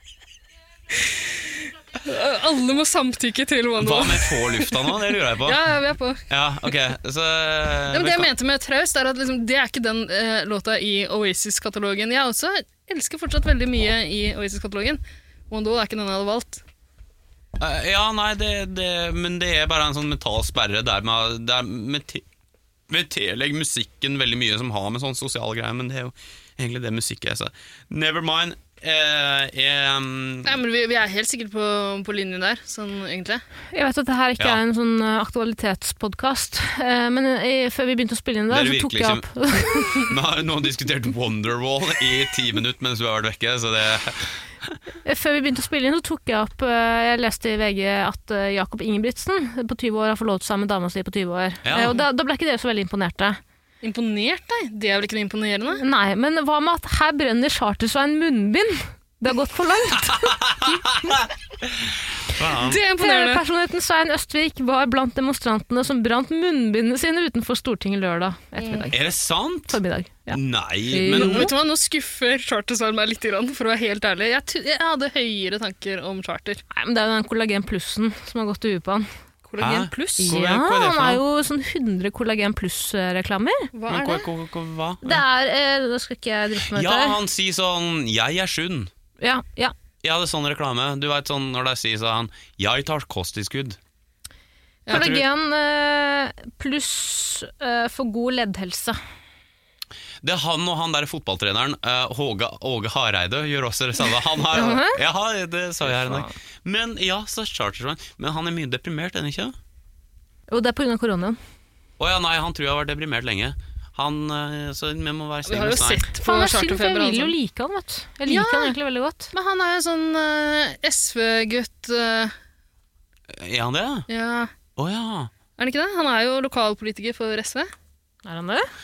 Alle må samtykke til Hva Wonderwall. med få lufta nå? Det lurer jeg på. Ja, ja, vi er på. Ja, ok. Så Ja, men det jeg mente med traust, er at liksom, det er ikke den eh, låta i Oasis-katalogen. Jeg også elsker fortsatt veldig mye i Oasis-katalogen. Wonderwall er ikke den jeg hadde valgt. Eh, Ja, nei, det, det, men det er bare en sånn mental sperre der med, der med, te, med telegg musikken veldig mye som har med sånn sosiale greier, men det er jo egentlig det musikk er, så never mind. Eh, eh, um, Nei, men vi, vi er helt sikkert på, på linjen der, sånn egentlig. Jeg vet at det her ikke Ja. er en sånn eh, aktualitetspodkast, eh, men eh, før vi begynte å spille inn det, Det er så tok jeg opp nå har vi nå diskutert Wonderwall i ti minutter mens vi har vært vekke, så det Før vi begynte å spille inn, så tok jeg opp eh, Jeg leste i VG at eh, Jakob Ingebrigtsen eh, på 20 år har forlovet seg med dama si på 20 år. Ja. Eh, Og da, da ble ikke dere så veldig imponerte. Imponert, nei. Det er vel ikke noe imponerende? Nei, men hva med at her brenner Chartersveien munnbind? Det har gått for langt. Faen. Det er imponerende. Personligheten Svein Østvik var blant demonstrantene som brant munnbindene sine utenfor Stortinget lørdag ettermiddag. Er det sant? Formiddag. Ja. Nei, men Vet du hva, Nå skuffer Chartersvall meg litt, grann, for å være helt ærlig. Jeg, tu- jeg hadde høyere tanker om Charter. Nei, men det er jo den kollagen plussen som har gått i huet på han. Kollagen Hæ? pluss? Hvor- Ja, hva er det for han noe? er jo sånn 100 kollagen pluss-reklamer. Hva men er hva, det? hva, hva, hva? Det er eh, Nå skal ikke jeg drifte meg ut Ja, her. han sier sånn 'jeg er sunn'. Ja, ja. Jeg hadde sånn reklame. Du vet sånn når de sier sånn 'jeg tar kosttilskudd'. Jeg tror- Kollagen eh, pluss eh, for god leddhelse. Det er han og han der fotballtreneren, eh, Håge, Åge Hareide, gjør også det samme. Han har, ja, det sa jeg her en dag. Men ja, så Chartersveien. Men han er mye deprimert, er han ikke? Og det er pga. koronaen. Å ja, nei, han tror jeg har vært deprimert lenge. Han, eh, så vi må være Vi snille har med jo Svein. sett på Faen, det er synd, for jeg Charterfeber. vil jo Altså. like han, vet du. Jeg liker Ja. han egentlig veldig godt. Men han er jo sånn eh, SV-gutt eh, Er han det? Ja, Å ja. er han ikke det? Han er jo lokalpolitiker for SV. Er han det?